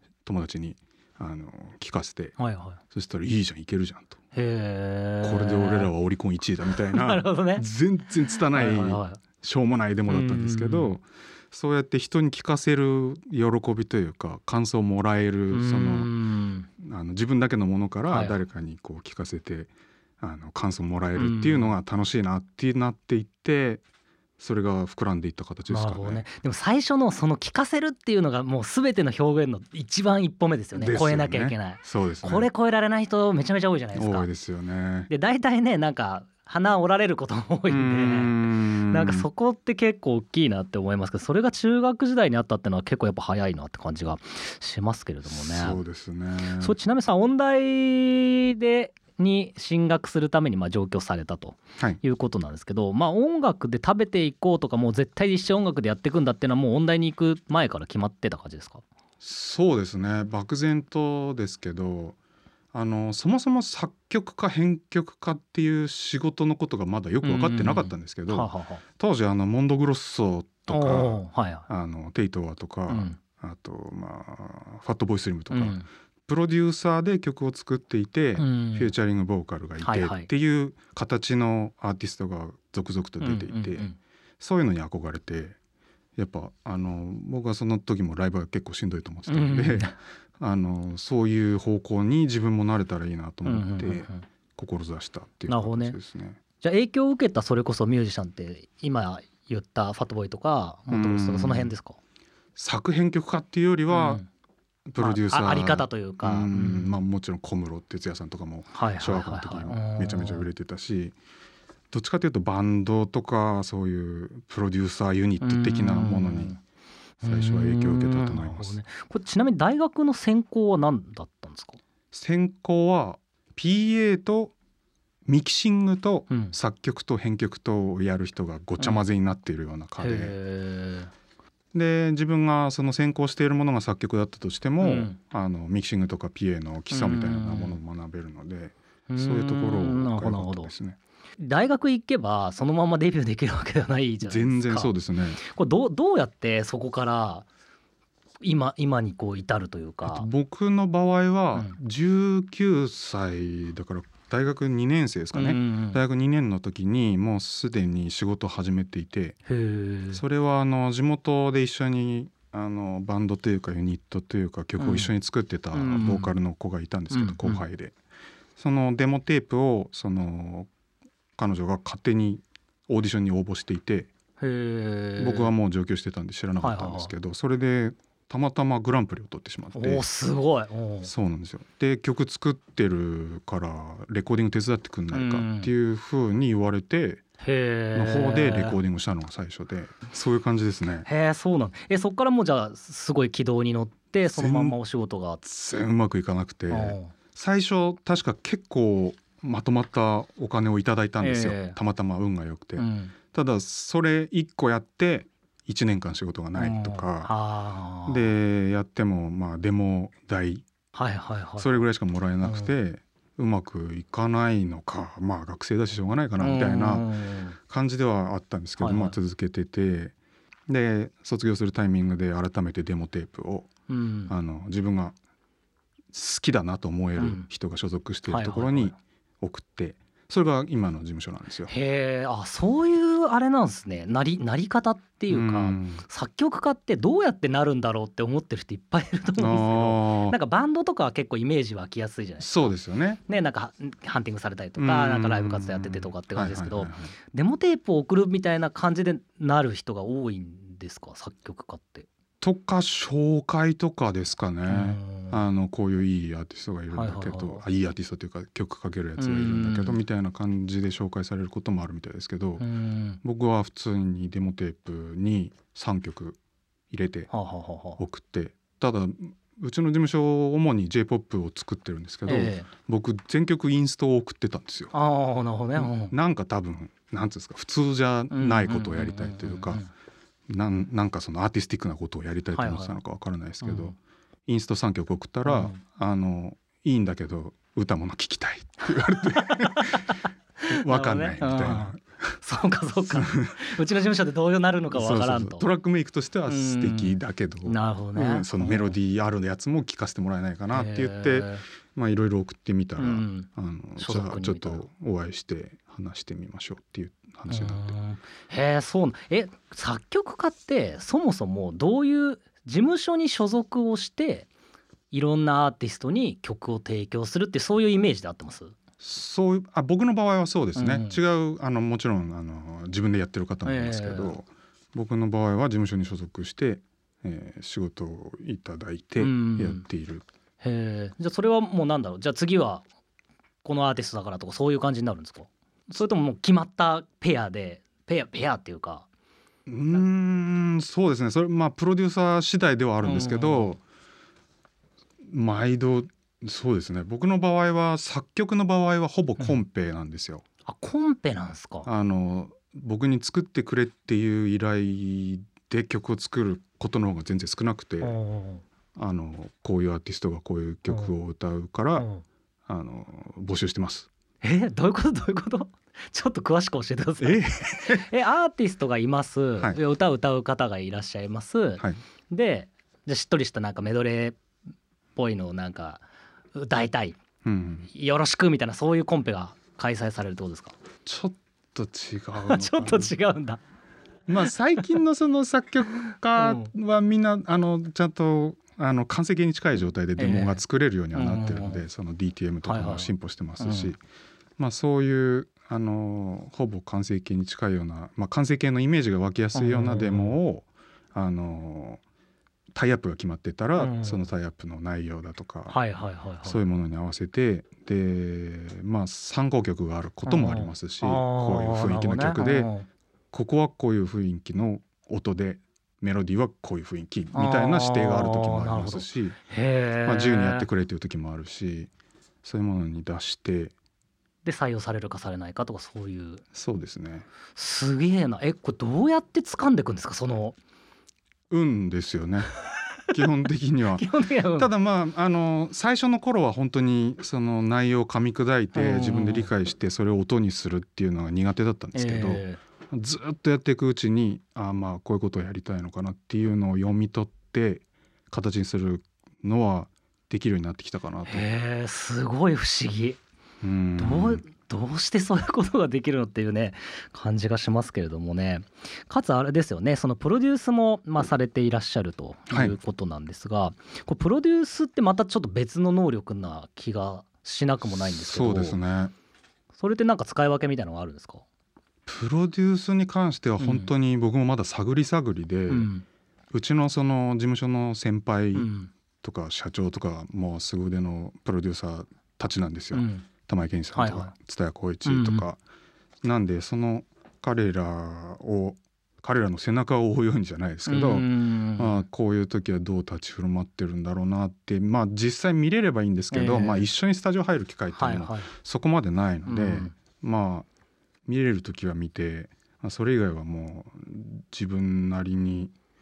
友達にあの聞かせてはいはい。そしたら「いいじゃんいけるじゃん」と。へえ「これで俺らはオリコン1位だ」みたいな。るなほどね。全然拙はいはいいはいしょうもないデモだったんですけうんどそうやって人に聞かせる喜びというか感想をもらえるそのうんあの自分だけのものかはい。ら誰かにこう聞かせてあの感想をもらえるっていうのが楽しいなってなっていってそれが膨らんでいった形ですかね。ね。でも最初のその聞かせるっていうのがもう全ての表現の一番一歩目ですよね。ね。超えなきゃいけない、そうですね。これ超えられない人めちゃめちゃ多いじゃないですか。多いですよね。で大体ねなんか鼻折られることも多いんでななんかそこって結構大きいなって思いますけどそれが中学時代にあったっていうのは結構やっぱ早いなって感じがしますけれどもね。そうですね。そうちなみにさ音大でに進学するためにまあ上京されたとはい。いうことなんですけど、まあ音楽で食べていこうとかもう絶対一生音楽でやっていくんだっていうのはもう音大に行く前から決まってた感じですか？そうですね。漠然とですけど、あのそもそも作曲家編曲家っていう仕事のことがまだよく分かってなかったんですけど、はあはあは当時あのモンドグロッソあとかはいはあのテイトワとか、いうん。あとまあファットボーイスリムとか、うん。プロデューサーで曲を作っていて、うん。フューチャリングボーカルがいてはいはい。っていう形のアーティストが続々と出ていて、うんうんうん。そういうのに憧れてやっぱあの僕はその時もライブは結構しんどいと思ってたので、うんあのそういう方向に自分もなれたらいいなと思って志したっていう形ですね。じゃあ影響を受けたそれこそミュージシャンって今言ったファットボーイとかモントロスとうんかその辺ですか？作編曲家っていうよりは、うん。プロデューサー、まあああり方というか。うん。うん。まあ、もちろん小室哲哉さんとかもはい小学校の時はい。にめちゃめちゃ売れてたしどっちかというとバンドとかそういうプロデューサーユニット的なものに最初は影響を受けたと思います。ね。これちなみに大学の専攻は何だったんですか？専攻は PA とミキシングとうん。作曲と編曲とをやる人がごちゃ混ぜになっているような科で、へで自分がその専攻しているものが作曲だったとしても、うん。あのミキシングとか PA の基礎みたいなものを学べるので、ーそういうところが良かったですね。大学行けばそのままデビューできるわけではないじゃないですか。全然そうでですね。これどうどうやってそこから今今にこう至るというか。と僕の場合はう19歳だから大学2年生ですかね、うんうん大学2年の時にもうすでに仕事を始めていて。それはあの地元で一緒にあのバンドというかユニットというか曲を一緒に作ってたボうんーカルの子がいたんですけど、うん。後輩で。そのデモテープをその彼女が勝手にオーディションに応募していて僕はもう上京してたんで知らなかったんですけどそれでたまたまグランプリを取ってしまって。おーすごい。そうなんですよ。で曲作ってるからレコーディング手伝ってくんないかっていうふうに言われてへのえ方でレコーディングしたのが最初でそういう感じですね。へえそうなん。えそっからもうじゃあすごい軌道に乗ってそのまんまお仕事が全然うまくいかなくて。最初確か結構まとまったお金をいただいたんですよ、ええ。たまたま運が良くて、うん。ただそれ1個やって1年間仕事がないとか、あー。でやってもまあデモ代。はいはいはい。それぐらいしかもらえなくて、うまくいかないのか。まあ学生だししょうがないかなみたいなうん感じではあったんですけど、まあ続けてて。で卒業するタイミングで改めてデモテープをうん。あの自分が好きだなと思えるうん。人が所属しているところにはい。はいはい送ってそれが今の事務所なんですよ。へえあそういうあれなんですねなりなり方っていうか、ん作曲家ってどうやってなるんだろうって思ってる人いっぱいいると思うんですけどなんかバンドとかは結構イメージ湧きやすいじゃないですか。そうですよね。ね、なんかハンティングされたりとかうんなんかライブ活動やっててとかって感じですけどデモテープを送るみたいな感じでなる人が多いんですか？作曲家って。とか紹介とかですかね。うんあのこういういいアーティストがいるんだけはいはいはい。ど、あいいアーティストというか曲かけるやつがいるんだけどうん。みたいな感じで紹介されることもあるみたいですけど、うん。僕は普通にデモテープに3曲入れて送ってただうちの事務所主に j p o p を作ってるんですけど、ええ。僕全曲インストを送ってたんですよ。ああなるほどね。うん。なんか多分なんつうんですか普通じゃないことをやりたいというかなんなんかそのアーティスティックなことをやりたいと思ってたのかわからないですけど、うんインスト3曲送ったら、うん。あのいいんだけど歌もの聞きたいって言われて。わかんないみたいな。そうかそうか。うちの事務所でどうなるのかわからんそうそうそう。とトラックメイクとしては素敵だけど、なるほどね、うん。そのメロディーあるやつも聞かせてもらえないかなって言って、まあいろいろ送ってみたら、うん。あの所じゃあちょっとお会いして話してみましょうっていう話になって。うん。へえそうな。え作曲家ってそもそもどういう事務所に所属をしていろんなアーティストに曲を提供するってそういうイメージで合ってます？そういうあ僕の場合はそうですね、うん。違うあのもちろんあの自分でやってる方もいますけど、僕の場合は事務所に所属して、えー仕事をいただいてうん。やっている、へえ。じゃあそれはもうなんだろう？じゃあ次はこのアーティストだからとかそういう感じになるんですか？それとももう決まったペアでペアペアっていうかうーんそうですね。それまあプロデューサー次第ではあるんですけど、毎度そうですね。僕の場合は作曲の場合はほぼコンペなんですよ。あコンペなんですか？あの僕に作ってくれっていう依頼で曲を作ることの方が全然少なくて、うん。あのこういうアーティストがこういう曲を歌うから、うん。あの募集してます。えどういうこと？どういうこと？ちょっと詳しく教えてください。え？えアーティストがいます、はい。で歌を歌う方がいらっしゃいます、はい。でじゃあしっとりしたなんかメドレーっぽいのをなんか歌いたい。うん、よろしくみたいなそういうコンペが開催されるってことですか？ちょっと違うのかな。ちょっと違うんだ。まあ最近のその作曲家はみんなあのちゃんとあの完成形に近い状態でデモが作れるようにはなってるので、ええその DTM とかも進歩してますし、うん。まあそういうあのほぼ完成形に近いような、まあ、完成形のイメージが湧きやすいようなデモを、あのタイアップが決まってたら、うん。そのタイアップの内容だとか、はいはいはいはい。そういうものに合わせてでまあ参考曲があることもありますし、こういう雰囲気の曲で、ここはこういう雰囲気の音でメロディーはこういう雰囲気みたいな指定がある時もありますし、まあ、自由にやってくれっていう時もあるしそういうものに出してで採用されるかされないかとかそういう。そうですね。すげえな。えこれどうやって掴んでいくんですか？その。運ですよね。基本的には。ただまああの最初の頃は本当にその内容を噛み砕いてうん。自分で理解してそれを音にするっていうのが苦手だったんですけど、えずっとやっていくうちにああまあこういうことをやりたいのかなっていうのを読み取って形にするのはできるようになってきたかなと。すごい不思議。うんどうどうしてそういうことができるのっていうね感じがしますけれどもね。かつあれですよねそのプロデュースも、まあ、されていらっしゃるとはい。いうことなんですが、こうプロデュースってまたちょっと別の能力な気がしなくもないんですけどそうですね。それってなんか使い分けみたいなのがあるんですか、プロデュースに関しては本当に僕もまだ探り探りで、ううんちのその事務所の先輩うん。とか社長とかもう凄腕のプロデューサーたちなんですよ、うん玉井健二さんとはいはか蔦谷浩一とか、なんでその彼らを彼らの背中を追うようにじゃないですけど、うんまあ、こういう時はどう立ち振る舞ってるんだろうなってまあ実際見れればいいんですけど、ええ。まあ、一緒にスタジオ入る機会っていうのもはいはい。そこまでないので、うんまあ見れる時は見てまあそれ以外はもう自分なりに